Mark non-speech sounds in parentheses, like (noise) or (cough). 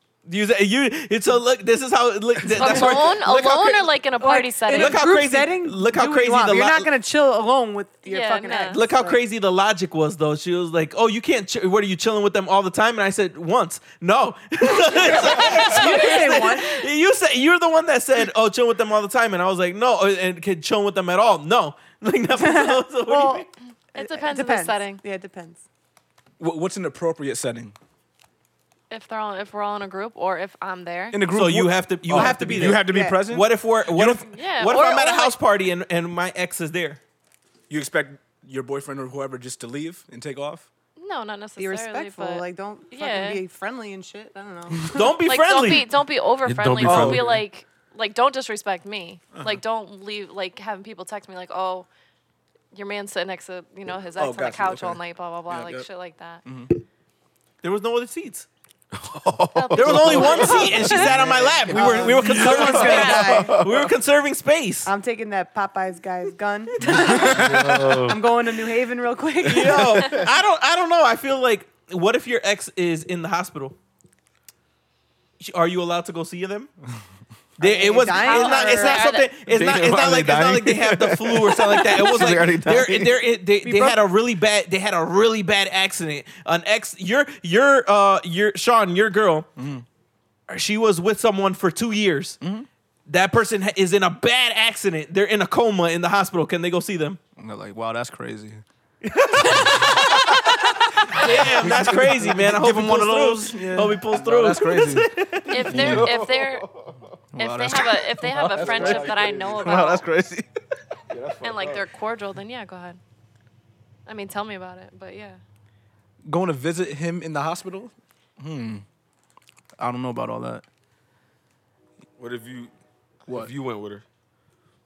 You, say- you, it's so look. This is how look. th- that's where- Alone, look how alone, cra- or like in a party Like, setting. In a Look how group crazy- setting. look how do what crazy you want, the but You're lo- not gonna chill alone with your Yeah, fucking no. ex. Look how (laughs) Like, crazy the logic was, though. She was like, "Oh, you can't. Ch- what are you chilling with them all the time?" And I said, "Once, no." (laughs) You didn't say one. you said you're the one that said, "Oh, chill with them all the time," and I was like, "No," uh, and can chill with them at all? No. (laughs) Like, that's- so what do you Well, mean? it depends, on the depends. setting. Yeah, it depends. (laughs) Wh- What's an appropriate setting? If they're all, if we're all in a group, or if I'm there. In a group. so you wh- have to you Oh. have to be there. You have to be Yeah. present. What if we're what if Yeah, what if or- I'm at or a like- house party and and my ex is there? you expect your boyfriend or whoever just to leave and take off. no, not Be necessarily. respectful. but- Like don't fucking yeah. be friendly and shit. I (laughs) don't know. Don't (laughs) be like friendly. don't be don't be over Yeah, don't friendly. be Don't friendly. be like like don't disrespect me. Like don't leave like having people text me like oh. Your man sitting next to you know his ex Oh, on gotcha, the couch okay. all night, blah blah blah, Yeah, like yep. shit like that. there was no other seats. That'll There was only one (laughs) seat, and she sat on my lap. We were we were conserving space. Guy. We were conserving space. I'm taking that Popeyes (laughs) guy's gun. (laughs) I'm going to New Haven real quick. Yo, I don't I don't know. I feel like what if your ex is in the hospital? Are you allowed to go see (laughs) them? They, they it was. It's dying not. It's or not are something. It's not. It's Are not they like. It's not dying? like they have the flu or something like that. (laughs) It was Like, are they like they're, dying? they're, they they broke- had a really bad. They had a really bad accident. An ex. Your your uh your Sean your girl. Mm-hmm. She was with someone for two years. That person ha- is in a bad accident. They're in a coma in the hospital. Can they go see them? And they're like, wow, that's crazy. Damn, (laughs) that's crazy, man. I hope he him one pulls of those. through. Yeah. Hope he pulls through. That's crazy. if they're if they're if they that's have a if they have a friendship that I know about Wow, that's crazy. and like they're cordial, then yeah, go ahead. I mean, tell me about it, but yeah. (laughs) Going to visit him in the hospital? Hmm. I don't know about all that. What if you? What? If you went with her?